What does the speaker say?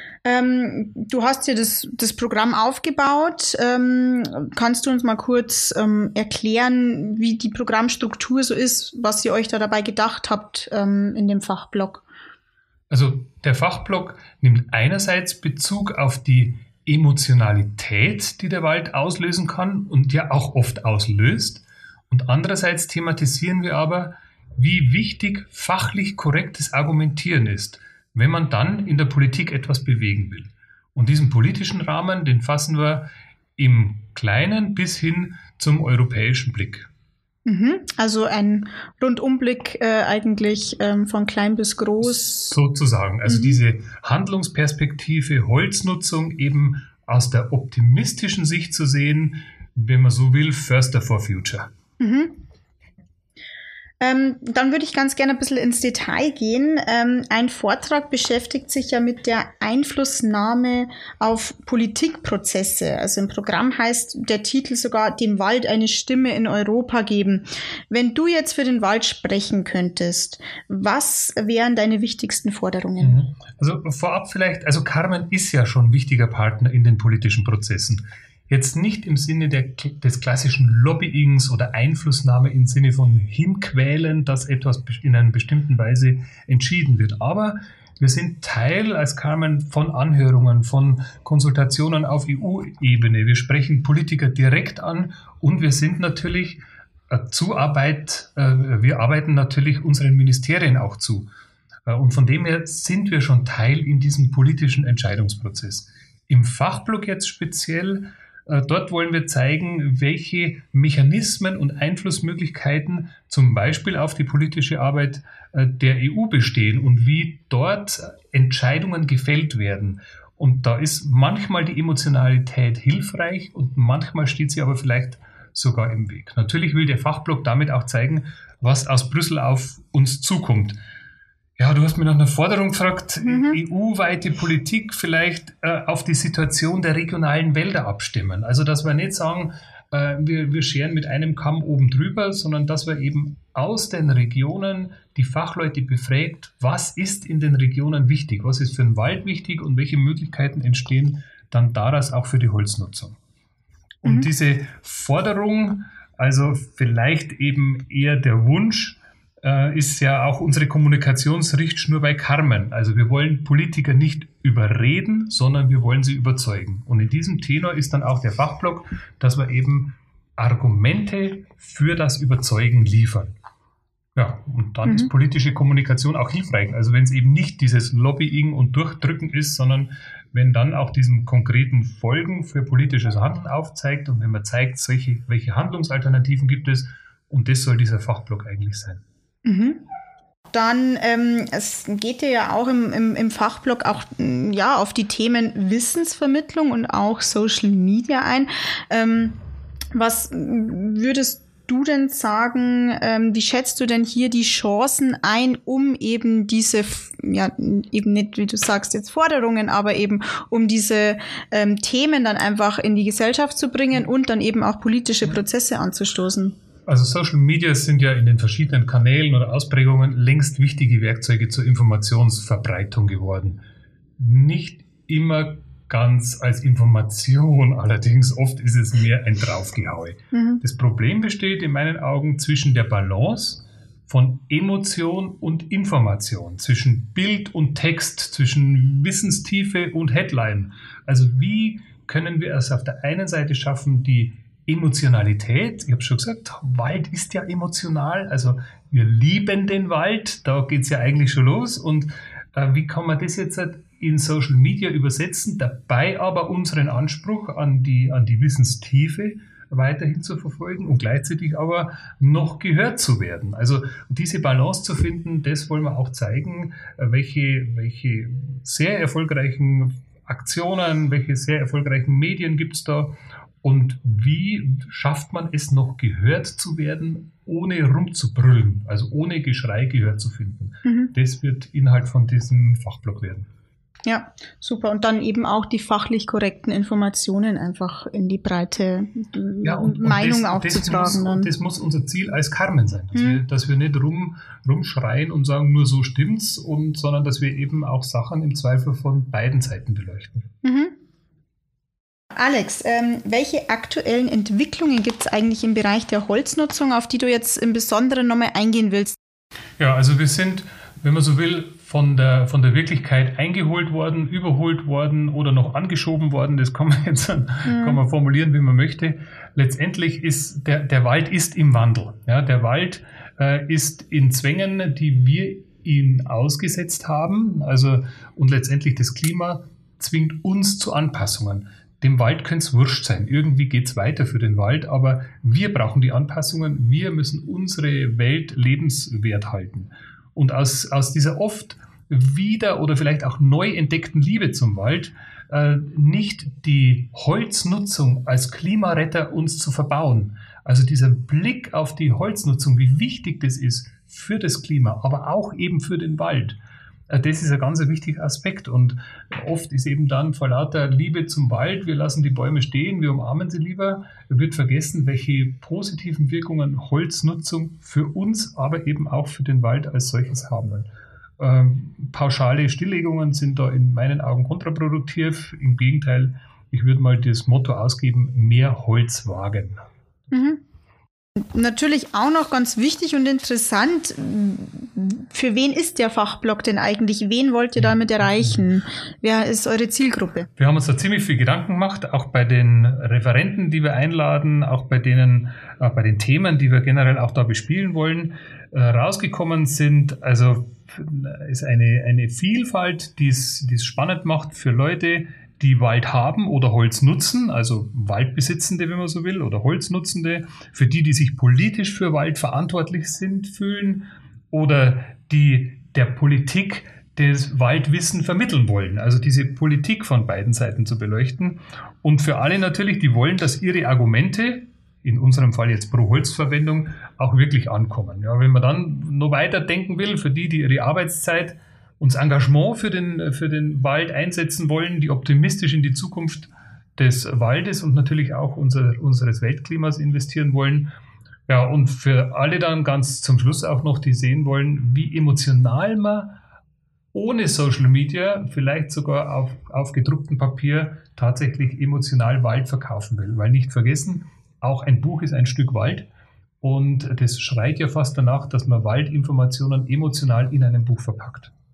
Ähm, du hast hier das, das Programm aufgebaut. Ähm, kannst du uns mal kurz ähm, erklären, wie die Programmstruktur so ist, was ihr euch da dabei gedacht habt ähm, in dem Fachblock? Also der Fachblock nimmt einerseits Bezug auf die Emotionalität, die der Wald auslösen kann und ja auch oft auslöst. Und andererseits thematisieren wir aber, wie wichtig fachlich korrektes Argumentieren ist, wenn man dann in der Politik etwas bewegen will. Und diesen politischen Rahmen, den fassen wir im Kleinen bis hin zum europäischen Blick. Mhm. Also ein Rundumblick äh, eigentlich ähm, von klein bis groß. Sozusagen. Also mhm. diese Handlungsperspektive Holznutzung eben aus der optimistischen Sicht zu sehen, wenn man so will, Förster for Future. Mhm. Ähm, dann würde ich ganz gerne ein bisschen ins Detail gehen. Ähm, ein Vortrag beschäftigt sich ja mit der Einflussnahme auf Politikprozesse. Also im Programm heißt der Titel sogar dem Wald eine Stimme in Europa geben. Wenn du jetzt für den Wald sprechen könntest, was wären deine wichtigsten Forderungen? Mhm. Also vorab vielleicht, also Carmen ist ja schon wichtiger Partner in den politischen Prozessen. Jetzt nicht im Sinne der, des klassischen Lobbyings oder Einflussnahme im Sinne von hinquälen, dass etwas in einer bestimmten Weise entschieden wird. Aber wir sind Teil als Carmen von Anhörungen, von Konsultationen auf EU-Ebene. Wir sprechen Politiker direkt an und wir sind natürlich äh, Zuarbeit, äh, wir arbeiten natürlich unseren Ministerien auch zu. Äh, und von dem her sind wir schon Teil in diesem politischen Entscheidungsprozess. Im Fachblock jetzt speziell dort wollen wir zeigen, welche Mechanismen und Einflussmöglichkeiten zum Beispiel auf die politische Arbeit äh, der EU bestehen und wie dort Entscheidungen gefällt werden. Und da ist manchmal die Emotionalität hilfreich und manchmal steht sie aber vielleicht sogar im Weg. Natürlich will der Fachblock damit auch zeigen, was aus Brüssel auf uns zukommt. Ja, du hast mir nach einer Forderung gefragt, mhm. EU-weite Politik vielleicht äh, auf die Situation der regionalen Wälder abstimmen. Also, dass wir nicht sagen, äh, wir, wir scheren mit einem Kamm oben drüber, sondern dass wir eben aus den Regionen die Fachleute befragt, was ist in den Regionen wichtig, was ist für den Wald wichtig und welche Möglichkeiten entstehen dann daraus auch für die Holznutzung. Und mhm. diese Forderung, also vielleicht eben eher der Wunsch, äh, ist ja auch unsere Kommunikationsrichtschnur bei Carmen. Also wir wollen Politiker nicht überreden, sondern wir wollen sie überzeugen. Und in diesem Tenor ist dann auch der Fachblock, dass wir eben Argumente für das Überzeugen liefern. Ja, und dann mhm. ist politische Kommunikation auch hilfreich. Also wenn es eben nicht dieses Lobbying und Durchdrücken ist, sondern wenn dann auch diesen konkreten Folgen für politisches Handeln aufzeigt und wenn man zeigt, solche, welche Handlungsalternativen gibt es, und das soll dieser Fachblock eigentlich sein. Mhm. Dann, ähm, es geht ja auch im, im, im Fachblock auch ja, auf die Themen Wissensvermittlung und auch Social Media ein. Ähm, was würdest du denn sagen, ähm, wie schätzt du denn hier die Chancen ein, um eben diese, ja, eben nicht, wie du sagst, jetzt Forderungen, aber eben um diese ähm, Themen dann einfach in die Gesellschaft zu bringen und dann eben auch politische Prozesse anzustoßen? Also Social Media sind ja in den verschiedenen Kanälen oder Ausprägungen längst wichtige Werkzeuge zur Informationsverbreitung geworden. Nicht immer ganz als Information, allerdings oft ist es mehr ein Draufgehaue. Mhm. Das Problem besteht in meinen Augen zwischen der Balance von Emotion und Information, zwischen Bild und Text, zwischen Wissenstiefe und Headline. Also wie können wir es auf der einen Seite schaffen, die Emotionalität, ich habe schon gesagt, Wald ist ja emotional, also wir lieben den Wald, da geht es ja eigentlich schon los. Und äh, wie kann man das jetzt halt in Social Media übersetzen, dabei aber unseren Anspruch an die, an die Wissenstiefe weiterhin zu verfolgen und gleichzeitig aber noch gehört zu werden. Also diese Balance zu finden, das wollen wir auch zeigen, äh, welche, welche sehr erfolgreichen Aktionen, welche sehr erfolgreichen Medien gibt es da und wie schafft man es noch gehört zu werden, ohne rumzubrüllen, also ohne Geschrei gehört zu finden? Mhm. Das wird Inhalt von diesem Fachblock werden. Ja, super. Und dann eben auch die fachlich korrekten Informationen einfach in die breite ja, und, Meinung und das, aufzutragen. Das muss, das muss unser Ziel als Carmen sein, dass, mhm. wir, dass wir nicht rum, rumschreien und sagen, nur so stimmt's, und, sondern dass wir eben auch Sachen im Zweifel von beiden Seiten beleuchten. Mhm. Alex, ähm, welche aktuellen Entwicklungen gibt es eigentlich im Bereich der Holznutzung, auf die du jetzt im Besonderen nochmal eingehen willst? Ja, also wir sind, wenn man so will, von der, von der Wirklichkeit eingeholt worden, überholt worden oder noch angeschoben worden. Das kann man jetzt mhm. kann man formulieren, wie man möchte. Letztendlich ist der, der Wald ist im Wandel. Ja, der Wald äh, ist in Zwängen, die wir ihn ausgesetzt haben. Also, und letztendlich das Klima zwingt uns zu Anpassungen dem Wald könnte es wurscht sein. Irgendwie geht es weiter für den Wald, aber wir brauchen die Anpassungen. Wir müssen unsere Welt lebenswert halten. Und aus, aus dieser oft wieder oder vielleicht auch neu entdeckten Liebe zum Wald äh, nicht die Holznutzung als Klimaretter uns zu verbauen. Also dieser Blick auf die Holznutzung, wie wichtig das ist für das Klima, aber auch eben für den Wald. Äh, das ist ein ganz wichtiger Aspekt. Und oft ist eben dann vor lauter Liebe zum Wald, wir lassen die Bäume stehen, wir umarmen sie lieber, wird vergessen, welche positiven Wirkungen Holznutzung für uns, aber eben auch für den Wald als solches haben will. Ähm, pauschale Stilllegungen sind da in meinen Augen kontraproduktiv. Im Gegenteil, ich würde mal das Motto ausgeben, mehr Holz wagen. Mhm. Natürlich auch noch ganz wichtig und interessant, für wen ist der Fachblock denn eigentlich? Wen wollt ihr damit erreichen? Wer ist eure Zielgruppe? Wir haben uns da ziemlich viel Gedanken gemacht, auch bei den Referenten, die wir einladen, auch bei denen, auch bei den Themen, die wir generell auch da bespielen wollen. Äh, rausgekommen sind, also ist eine, eine Vielfalt, die es spannend macht für Leute, die Wald haben oder Holz nutzen, also Waldbesitzende, wenn man so will, oder Holznutzende, für die, die sich politisch für Wald verantwortlich sind, fühlen oder die der Politik das Waldwissen vermitteln wollen. Also diese Politik von beiden Seiten zu beleuchten. Und für alle natürlich, die wollen, dass ihre Argumente, in unserem Fall jetzt pro Holzverwendung, auch wirklich ankommen. Ja, wenn man dann noch weiter denken will, für die, die ihre Arbeitszeit uns Engagement für den, für den Wald einsetzen wollen, die optimistisch in die Zukunft des Waldes und natürlich auch unser, unseres Weltklimas investieren wollen. Ja, und für alle dann ganz zum Schluss auch noch, die sehen wollen, wie emotional man ohne Social Media, vielleicht sogar auf, auf gedrucktem Papier, tatsächlich emotional Wald verkaufen will. Weil nicht vergessen, auch ein Buch ist ein Stück Wald. Und das schreit ja fast danach, dass man Waldinformationen emotional in einem Buch verpackt.